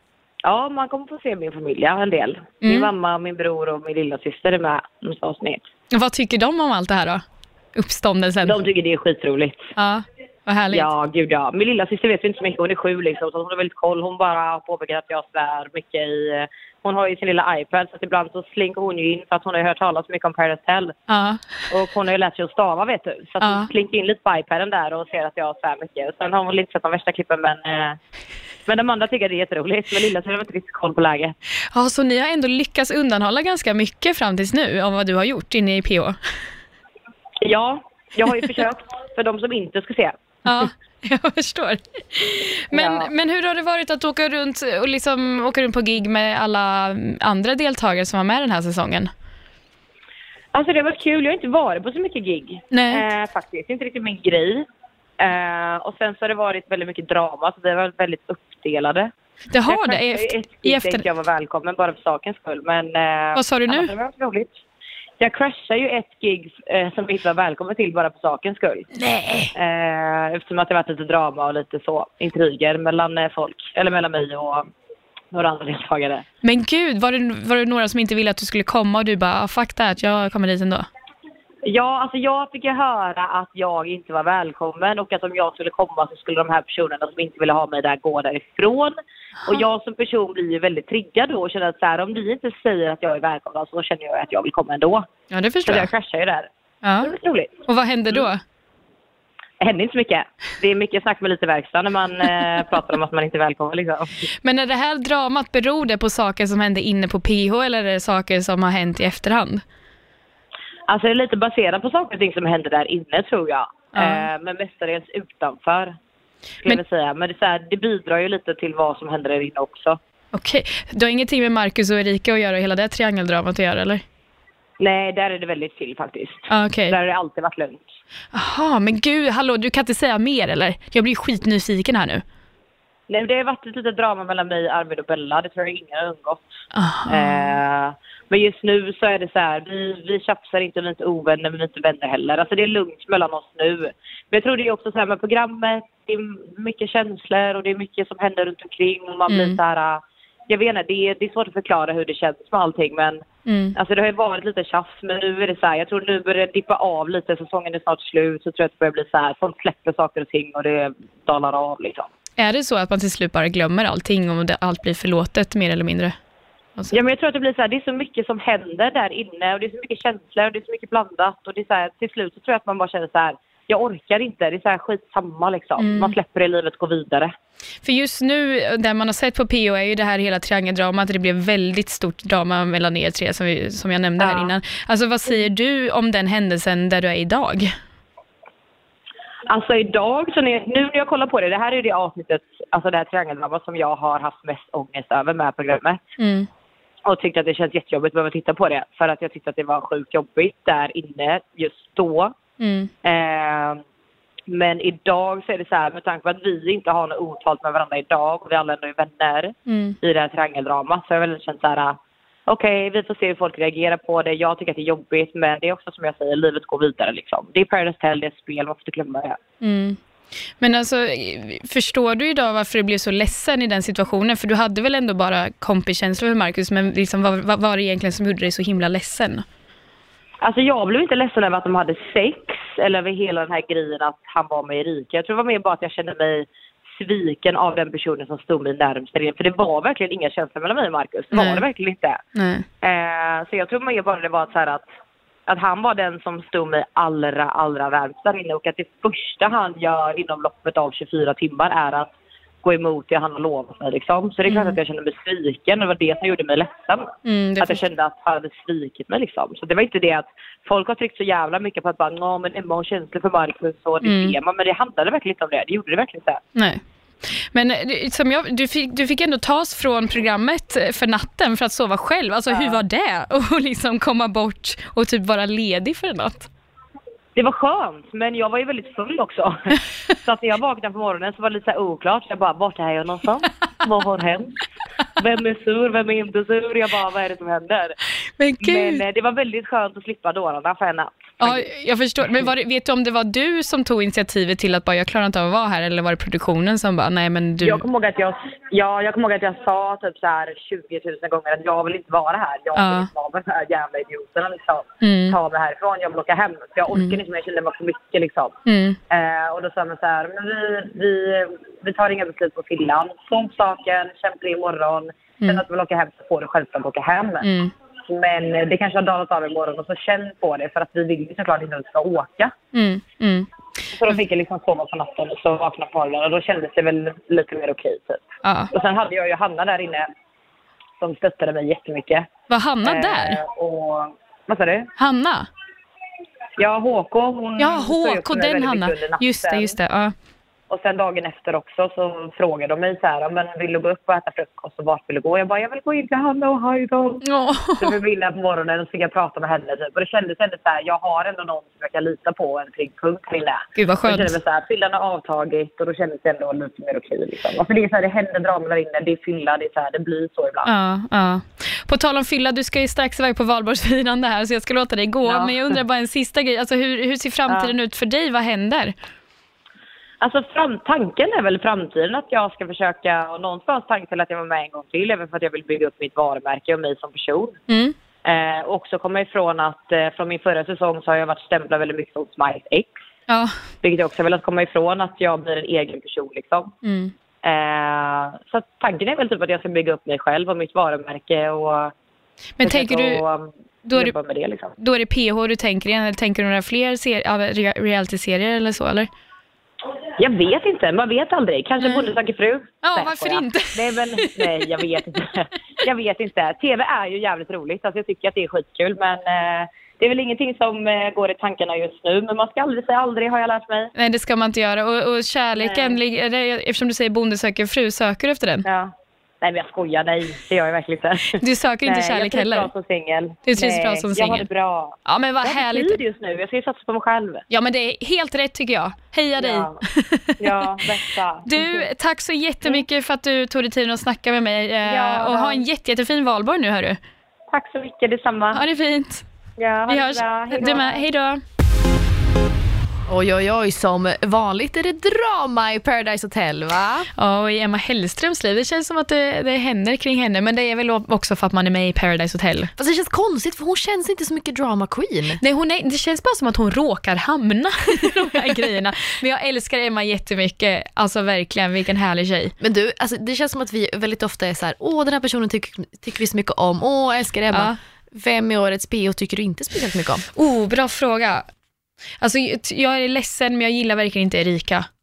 Ja, man kommer få se min familj en del. Min Mm. mamma, min bror och min lilla syster är med i avsnitt. Vad tycker de om allt det här då? Uppståndelsen? De tycker det är skitroligt. Ja, vad härligt. Ja, gud ja. Min lilla syster vet inte så mycket. Hon är sju liksom, så hon har väldigt koll. Hon bara påpekar att jag svär mycket i... Hon har ju sin lilla iPad så ibland så slinker hon ju in för att hon har hört talas mycket om Paradise Hotel. Ja. Och hon har ju lärt sig att stava vet du. Så Ja. hon slinker in lite på iPaden där och ser att jag svär mycket. Sen har hon inte sett de värsta klippen men... Eh, men de andra tycker det är jätteroligt. Men lilla så har inte riktigt koll på läget. ja, så ni har ändå lyckats undanhålla ganska mycket fram tills nu av vad du har gjort inne i PH? Ja, jag har ju försökt för de som inte ska se. Ja, jag förstår. Men, Ja. men hur har det varit att åka runt och liksom åka runt på gig med alla andra deltagare som var med den här säsongen? Alltså det varit kul. Jag har inte varit på så mycket gig. Nej. Eh, faktiskt. Inte riktigt min grej. Eh, och sen så har det varit väldigt mycket drama så vi har varit väldigt uppdelade. Det har det i, efter, jag var välkommen bara för sakens skull. Men, eh, Vad sa du nu? det varit roligt. Jag crashade ju ett gig eh, som jag inte var välkommen till bara för sakens skull. Nej! Eh, eftersom att det varit lite drama och lite så intriger mellan eh, folk. Eller mellan mig och några andra deltagare. Men gud, var det, var det några som inte ville att du skulle komma och du bara, ah, fuck that, jag kommer dit ändå? Ja, alltså jag fick ju höra att jag inte var välkommen och att om jag skulle komma så skulle de här personerna som inte ville ha mig där gå därifrån. Och jag som person blir ju väldigt triggad då och känner att så här, om ni inte säger att jag är välkommen så känner jag att jag vill komma ändå. Ja, det Så förstår jag jag. kraschar ju där. Ja. Det var roligt. Och vad hände då? Det händer inte så mycket. Det är mycket snack med lite verkstad när man eh, pratar om att man inte är välkommen liksom. Men är det här dramat, beror det på saker som hände inne på PH eller är det saker som har hänt i efterhand? Alltså det är lite baserat på saker och ting som händer där inne tror jag. Ja. Eh, men mestadels utanför. Skulle Men- jag säga. Men det, så här, det bidrar ju lite till vad som händer där inne också. Okej, du har ingenting med Marcus och Erika att göra, hela det triangeldramat att göra eller? Nej, där är det väldigt chill faktiskt. Ah, Okej. Där har det alltid varit lugnt. Jaha, men gud, hallå, du kan inte säga mer eller? Jag blir skitnyfiken här nu. Nej, det har varit ett litet drama mellan mig, Arvid och Bella. Det tror jag ingen har undgått. Eh, men just nu så är det så här, vi, vi tjafsar inte, vi är inte ovänner, men vi är inte vänner heller. Alltså det är lugnt mellan oss nu. Men jag tror det är också så här med programmet, det är mycket känslor och det är mycket som händer runt omkring och man blir Mm. så här, eh, jag vet inte, det är, det är svårt att förklara hur det känns med allting men Mm. Alltså det har ju varit lite tjafs men nu är det så här, jag tror nu börjar det dippa av lite, säsongen är snart slut så tror jag att det börjar bli så här, folk släpper saker och ting och det dalar av liksom. Är det så att man till slut bara glömmer allting och det, allt blir förlåtet mer eller mindre? Alltså. Ja men jag tror att det blir så här, det är så mycket som händer där inne och det är så mycket känslor och det är så mycket blandat och det är så här, till slut så tror jag att man bara känner så här, jag orkar inte, det är så här skitsamma liksom. Mm. Man släpper det livet gå vidare. För just nu, det man har sett på PO är ju det här hela triangeldramat, det blev väldigt stort drama mellan er tre som, vi, som jag nämnde här Ja. innan. Alltså vad säger du om den händelsen där du är idag? Alltså idag, så när, nu när jag kollar på det, det här är det avsnittet, alltså det här triangeldramat som jag har haft mest ångest över med programmet. Mm. Och tyckte att det känns jättejobbigt att behöva titta på det. För att jag tyckte att det var sjukt jobbigt där inne just då. Mm. Eh, men idag så är det så här med tanke på att vi inte har något otalt med varandra idag och vi alla ändå är vänner Mm. i det här triangeldramat så har jag väl känt så här okej vi får se hur folk reagerar på det. Jag tycker att det är jobbigt men det är också som jag säger, livet går vidare liksom. Det är Paradise Hotel, det är spel, man får inte glömma det. Mm. Men alltså, förstår du idag varför du blev så ledsen i den situationen? För du hade väl ändå bara kompiskänslor för Marcus, men liksom, vad, vad var det egentligen som gjorde dig så himla ledsen? Alltså jag blev inte ledsen över att de hade sex eller över hela den här grejen att han var med Erika. Jag tror det var mer bara att jag kände mig sviken av den personen som stod mig närmst. För det var verkligen inga känslor mellan mig och Marcus. Det var Nej. det verkligen inte. Eh, så jag tror mer bara det var så att, att han var den som stod mig allra, allra närmst där inne och att det första han gör inom loppet av 24 timmar är att gå emot det han har lovat mig liksom. Så det är klart Mm. att jag kände mig sviken. Det var det som gjorde mig ledsen. Mm, Att jag kände att han hade svikit mig liksom. Så det var inte det att folk har tryckt så jävla mycket på att bara, "Nå, men Emma har känslor för Marcus och det Mm. ser man. Men det handlade verkligen inte om det. Det gjorde det verkligen inte. Nej. Men eh, som jag, du, fick, du fick ändå tas från programmet eh, för natten för att sova själv. Alltså hur var det? att liksom komma bort och typ vara ledig för en natt? Det var skönt, men jag var ju väldigt full också. så att när jag vaknade på morgonen så var det lite så oklart. Jag bara, vart är jag någonstans? Vad har hänt? Vem är sur? Vem är inte sur? Jag bara, vad är det som händer? Men. Men eh, det var väldigt skönt att slippa dårarna för en natt. Ja, jag förstår. Men var vet du om det var du som tog initiativet till att bara, jag klarar inte av att vara här, eller var det produktionen som bara, nej men du... Jag kommer ihåg att jag, ja, jag, kommer ihåg att jag sa typ så här 20 000 gånger att jag vill inte vara här. Jag vill Ja. inte vara med de här jävla idioterna liksom. Mm. Ta mig härifrån, jag vill åka hem. Så jag orkar inte, men jag kände mig för mycket liksom. Mm. Eh, och då sa man så här, men vi, vi, vi tar inga beslut på fyllan. På saken, kämpa imorgon. Sen att du vill åka hem så får du självklart åka hem. Mm. Men det kanske har dalat av imorgon och så känn på det för att vi vill ju såklart inte att du ska åka. Mm. Mm. Så då fick jag liksom sova på natten och så vakna på morgonen och då kändes det väl lite mer okej typ. Ja. Och sen hade jag ju Hanna där inne som stöttade mig jättemycket. Var Hanna Eh, där? Och, vad sa du? Hanna? Ja, HK. Hon Ja, HK, den Hanna. Just det, just det. Ja. Och sen dagen efter också så frågade de mig så här, men vill du gå upp och äta frukost och vart vill du gå? Jag bara, jag vill gå in till Hanna och Hajdar. Åh. Så vi ville på morgonen och så fick jag prata med henne typ. Och det kändes ändå så här, jag har ändå någon som jag kan lita på och en trygg punkt här inne. Gud vad Jag kände skönt. så här, fyllan har avtagit och då kändes det ändå lite mer okej liksom. Och för det är så här, det händer drama där inne, det är fylla, det är så här, det blir så ibland. Ja, ja. På tal om fylla, du ska ju strax iväg på valborgsfirande här, så jag ska låta dig gå. Ja. Men jag undrar bara en sista grej. Alltså, hur, hur ser framtiden ut för dig? Vad händer? Alltså fram, tanken är väl framtiden att jag ska försöka, och någonstans tanken att jag var med en gång till, även för att jag vill bygga upp mitt varumärke och mig som person. Mm. Eh, och också komma ifrån att eh, från min förra säsong så har jag varit stämplad väldigt mycket som Smiles X. Ja. Vilket jag också velat komma ifrån att jag blir en egen person liksom. Mm. Eh, så tanken är väl typ att jag ska bygga upp mig själv och mitt varumärke och Men tänker du, och, då är det- det liksom. då är det PH du tänker igen, eller tänker du några fler reality-serier eller så, eller? Jag vet inte, man vet aldrig. Kanske Bonde söker fru? Ja, Nej, varför skojar. inte? Nej, men, nej, jag vet inte. Jag vet inte. TV är ju jävligt roligt. Alltså, jag tycker att det är skitkul, men eh, det är väl ingenting som eh, går i tankarna just nu. Men man ska aldrig säga aldrig, har jag lärt mig. Nej, det ska man inte göra. Och, och kärleken, lig- eftersom du säger bonde söker fru, söker du efter den? Ja. Nej, men jag skojar. Nej, det gör jag verkligen inte. Du söker inte nej, kärlek jag trivs heller? bra som singel. Du trivs Nej, bra som Jag har singel? det bra. Ja, men vad jag har härligt. tid just nu. Jag ska ju satsa på mig själv. Ja, men det är helt rätt tycker jag. Heja dig! Ja, ja bästa. Du, tack så jättemycket för att du tog dig tiden att snacka med mig. eh, Ja, och ha en jätte, jättefin valborg nu, hörru. Tack så mycket, detsamma. Ha det fint. Ja, ha Vi det hörs. bra. Du med. Hej då. Oj, oj, oj, som vanligt är det drama i Paradise Hotel, va? Ja, och i Emma Hellströms liv, det känns som att det, det händer kring henne, men det är väl också för att man är med i Paradise Hotel. Fast det känns konstigt för hon känns inte så mycket drama queen. Nej, hon är, det känns bara som att hon råkar hamna i de här grejerna. Men jag älskar Emma jättemycket, alltså verkligen, vilken härlig tjej. Men du, alltså, det känns som att vi väldigt ofta är så här, åh den här personen tycker, tycker vi så mycket om, åh jag älskar Emma. Vem i årets PO tycker du inte speciellt mycket om? Oh, bra fråga. Alltså, jag är ledsen, men jag gillar verkligen inte Erika.